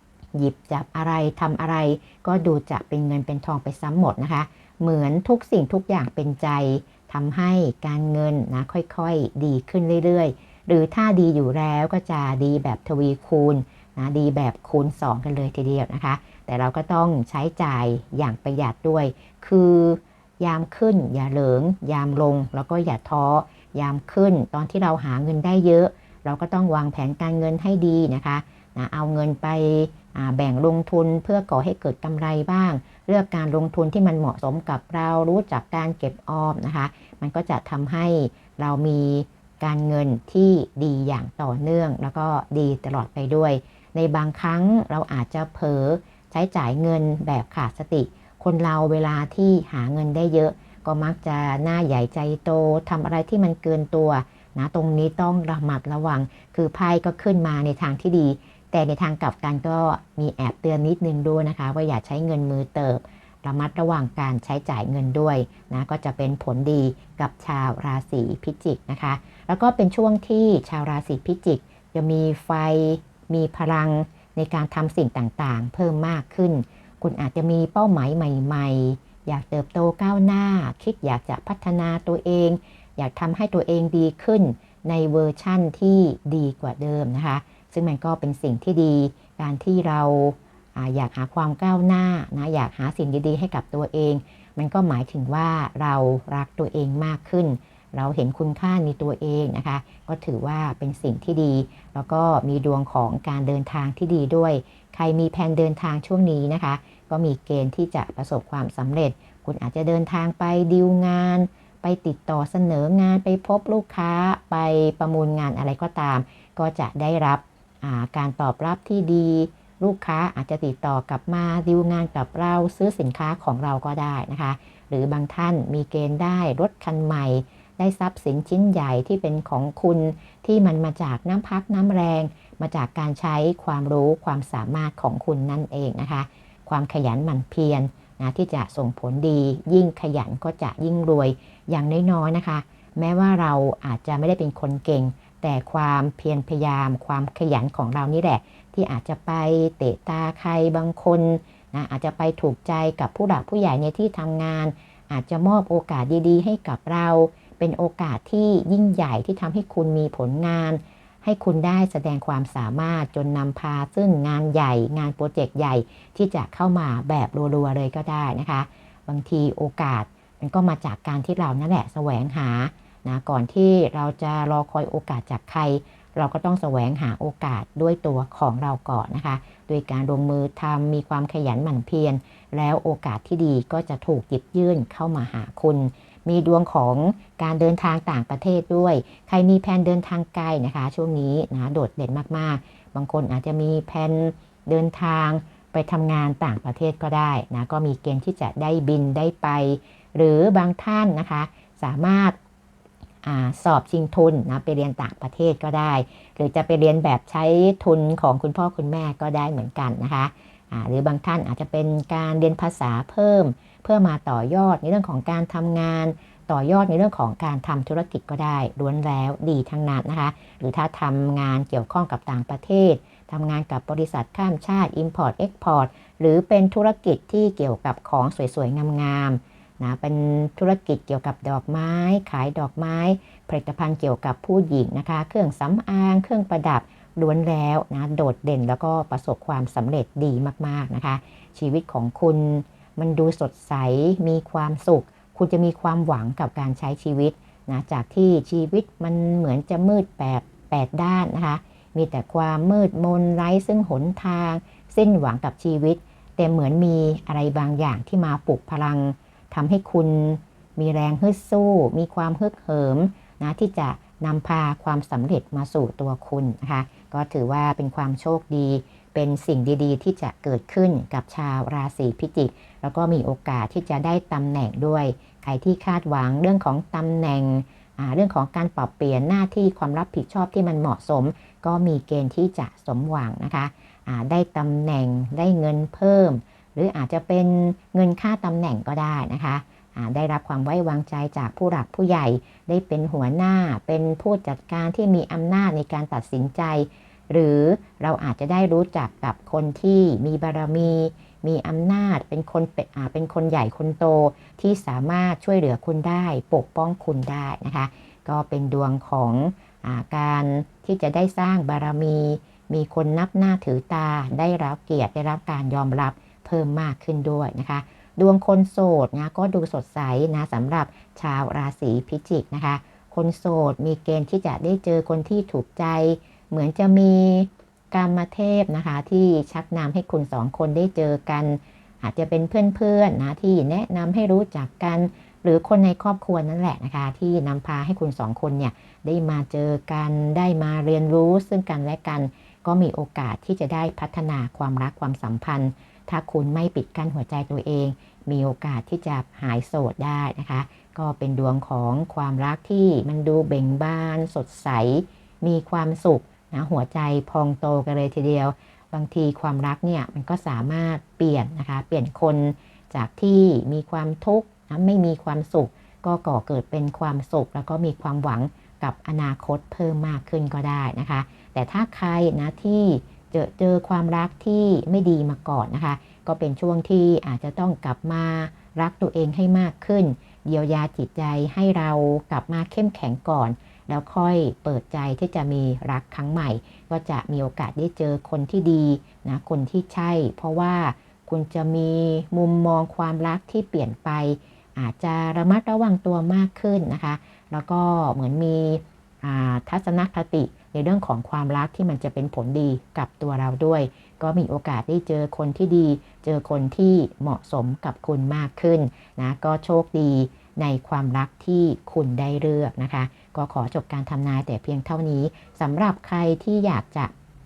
หยิบจับอะไรทำอะไร ก็ดูจะเป็นเงินเป็นทองไปซ้ำหมดนะคะ เหมือนทุกสิ่งทุกอย่างเป็นใจทำให้การเงินนะค่อยๆ ดีขึ้นเรื่อยๆ หรือถ้าดีอยู่แล้วก็จะดีแบบทวีคูณนะดีแบบคูณ 2 กันเลยทีเดียวนะคะ แต่เราก็ต้องใช้จ่ายอย่างประหยัดด้วย คือยามขึ้นอย่าเหลิง ยามลงแล้วก็อย่าท้อ ยามขึ้นตอนที่เราหาเงินได้เยอะ เราก็ต้องวางแผนการเงินให้ดีนะคะ นะเอาเงินไปแบ่งลงทุนเพื่อก่อให้เกิดกำไรบ้าง เลือกการลงทุนที่มันเหมาะสมกับเรารู้จักการเก็บออมนะคะ มันก็จะทำให้เรามีการเงินที่ดีอย่างต่อเนื่อง แล้วก็ดีตลอดไปด้วย ในบางครั้งเราอาจจะเผลอใช้จ่ายเงินแบบขาดสติ คนเราเวลาที่หาเงินได้เยอะ ก็มักจะหน้าใหญ่ใจโตทำอะไรที่มันเกินตัวนะตรงนี้ต้องระมัดระวัง คือไพ่ก็ขึ้นมาในทางที่ดี แต่ในทางกลับกันก็มีแอบเตือนนิดนึงด้วยนะคะ ว่าอย่าใช้เงินมือเติบ ระมัดระวังการใช้จ่ายเงินด้วยนะก็จะเป็นผลดีกับชาวราศีพิจิกนะคะ แล้วก็เป็นช่วงที่ชาวราศีพิจิก จะมีไฟมีพลังในการทำสิ่งต่างๆ เพิ่มมากขึ้น คุณอาจจะมีเป้าหมายใหม่ ๆ อยากเติบโตก้าวหน้า คิดอยากจะพัฒนาตัวเอง อยากทำให้ตัวเองดีขึ้นในเวอร์ชั่นที่ดีกว่าเดิมนะคะ ซึ่งมันก็เป็นสิ่งที่ดี การที่เราอยากหาความก้าวหน้านะอยากหาสิ่งดีๆ ให้กับตัวเอง มันก็หมายถึงว่าเรารักตัวเองมากขึ้น เราเห็นคุณค่าในตัวเองนะคะ ก็ถือว่าเป็นสิ่งที่ดี แล้วก็มีดวงของการเดินทางที่ดีด้วย ใครมีแผนเดินทางช่วงนี้นะคะ ก็มีเกณฑ์ที่จะประสบความสำเร็จ คุณอาจจะเดินทางไปดีลงาน ไปติดต่อเสนองานไปพบลูกค้าไปประมูลงานอะไรก็ตาม ก็จะได้รับ การตอบรับที่ดี ลูกค้าอาจจะติดต่อกลับมาดีลงานกับเราซื้อสินค้าของเราก็ได้นะคะ หรือบางท่านมีเกณฑ์ได้รถคันใหม่ ได้ทรัพย์สินชิ้นใหญ่ที่เป็นของคุณที่มันมาจากน้ำพักน้ำแรง มาจากการใช้ความรู้ความสามารถของคุณนั่นเองนะคะ ความขยันหมั่นเพียรนะที่จะส่งผลดี ยิ่งขยันก็จะยิ่งรวยอย่างน้อยๆนะคะ แม้ว่าเราอาจจะไม่ได้เป็นคนเก่ง แต่ความเพียรพยายามความขยันของเรานี่แหละ ที่อาจจะไปเตะตาใครบางคนนะอาจจะไปถูกใจกับผู้หลักผู้ใหญ่ในที่ทำงาน อาจจะมอบโอกาสดีๆ ให้กับเรา เป็นโอกาสที่ยิ่งใหญ่ที่ทำให้คุณมีผลงาน ให้คุณได้แสดงความสามารถจนนำพาซึ่งงานใหญ่ งานโปรเจกต์ใหญ่ที่จะเข้ามาแบบรัวๆเลยก็ได้นะคะ บางทีโอกาสมันก็มาจากการที่เรานั่นแหละแสวงหา นะก่อนที่เราจะรอคอยโอกาสจากใคร เราก็ต้องแสวงหาโอกาสด้วยตัวของเราก่อนนะคะ โดยการลงมือทำมีความขยันหมั่นเพียร แล้วโอกาสที่ดีก็จะถูกหยิบยื่นเข้ามาหาคุณ มีดวงของการเดินทางต่างประเทศด้วย ใครมีแผนเดินทางไกลนะคะ ช่วงนี้นะโดดเด่นมากๆ บางคนอาจจะมีแผนเดินทางไปทำงานต่างประเทศก็ได้นะก็มีเกณฑ์ที่จะได้บินได้ไป หรือบางท่านนะคะ สามารถ อสอบชิงทุนนะไปเรียนต่างประเทศก็ได้ หรือจะไปเรียนแบบใช้ทุนของคุณพ่อคุณแม่ก็ได้เหมือนกันนะคะหรือบางท่านอาจจะเป็นการเรียนภาษาเพิ่ม เพื่อมาต่อยอดในเรื่องของการทำงาน ต่อยอดในเรื่องของการทำธุรกิจก็ได้ล้วนแล้วดีทั้งนั้นนะคะ หรือถ้าทำงานเกี่ยวข้องกับต่างประเทศทำงานกับบริษัทข้ามชาติ Import Export หรือเป็นธุรกิจที่เกี่ยวกับของสวยๆงามๆ นะเป็นธุรกิจเกี่ยวกับดอกไม้ ขายดอกไม้ ผลิตภัณฑ์เกี่ยวกับผู้หญิงนะคะ เครื่องสำอาง เครื่องประดับล้วนแล้วนะโดดเด่นแล้วก็ประสบความสำเร็จดีมากๆนะคะ ชีวิตของคุณมันดูสดใสมีความสุข คุณจะมีความหวังกับการใช้ชีวิตนะจากที่ชีวิตมันเหมือนจะมืดแปดแปดด้านนะคะ มีแต่ความมืดมนไร้ซึ่งหนทาง สิ้นหวังกับชีวิต แต่เหมือนมีอะไรบางอย่างที่มาปลุกพลัง ทำให้คุณมีแรงฮึดสู้ มีความฮึกเหิมนะที่จะนำพาความสำเร็จมาสู่ตัวคุณนะคะก็ถือว่าเป็นความโชคดี เป็นสิ่งดีๆ ที่จะเกิดขึ้นกับชาวราศีพิจิก แล้วก็มีโอกาสที่จะได้ตำแหน่งด้วย ใครที่คาดหวังเรื่องของตำแหน่ง เรื่องของการปรับเปลี่ยนหน้าที่ความรับผิดชอบที่มันเหมาะสม ก็มีเกณฑ์ที่จะสมหวังนะคะได้ตำแหน่งได้เงินเพิ่ม หรืออาจจะเป็นเงินค่าตำแหน่งก็ได้นะคะได้รับความไว้วางใจจากผู้หลักผู้ใหญ่ ได้เป็นหัวหน้า เป็นผู้จัดการที่มีอำนาจในการตัดสินใจ หรือเราอาจจะได้รู้จักกับคนที่มีบารมี มีอำนาจ เป็นคนเป็นเป็นคนใหญ่คนโตที่สามารถช่วยเหลือคุณได้ ปกป้องคุณได้นะคะ ก็เป็นดวงของอาการที่จะได้สร้างบารมี มีคนนับหน้าถือตา ได้รับเกียรติ ได้รับการยอมรับ พิ่มมากขึ้นด้วยนะคะ ดวงคนโสดนะก็ดูสดใสนะสำหรับชาวราศีพิจิกนะคะ คนโสดมีเกณฑ์ที่จะได้เจอคนที่ถูกใจ เหมือนจะมีกรรมเทพนะคะ ที่ชักนำให้คุณสองคนได้เจอกัน อาจจะเป็นเพื่อนๆนะที่แนะนำให้รู้จักกัน หรือคนในครอบครัวนั่นแหละนะคะ ที่นำพาให้คุณสองคนเนี่ยได้มาเจอกันได้มาเรียนรู้ซึ่งกันและกัน ก็มีโอกาสที่จะได้พัฒนาความรักความสัมพันธ์ ถ้าคุณไม่ปิดกั้นหัวใจตัวเอง มีโอกาสที่จะหายโสดได้นะคะ ก็เป็นดวงของความรักที่มันดูเบ่งบาน สดใส มีความสุขนะหัวใจพองโตกันเลยทีเดียว บางทีความรักเนี่ยมันก็สามารถเปลี่ยนนะคะ เปลี่ยนคนจากที่มีความทุกข์นะไม่มีความสุข ก็ก่อเกิดเป็นความสุข แล้วก็มีความหวังกับอนาคตเพิ่มมากขึ้นก็ได้นะคะ แต่ถ้าใครนะที่ เจอเจอความรักที่ไม่ดีมาก่อนนะคะ ก็เป็นช่วงที่อาจจะต้องกลับมารักตัวเองให้มากขึ้น เยียวยาจิตใจให้เรากลับมาเข้มแข็งก่อน แล้วค่อยเปิดใจที่จะมีรักครั้งใหม่ ก็จะมีโอกาสได้เจอคนที่ดีนะคนที่ใช่ เพราะว่าคุณจะมีมุมมองความรักที่เปลี่ยนไป อาจจะระมัดระวังตัวมากขึ้นนะคะ แล้วก็เหมือนมี ทัศนคติในเรื่องของความรักที่มันจะเป็นผลดีกับตัวเราด้วย ก็มีโอกาสได้เจอคนที่ดี เจอคนที่เหมาะสมกับคุณมากขึ้นนะก็โชคดีในความรักที่คุณได้เลือกนะคะ ก็ขอจบการทำนายแต่เพียงเท่านี้สำหรับใครที่อยากจะ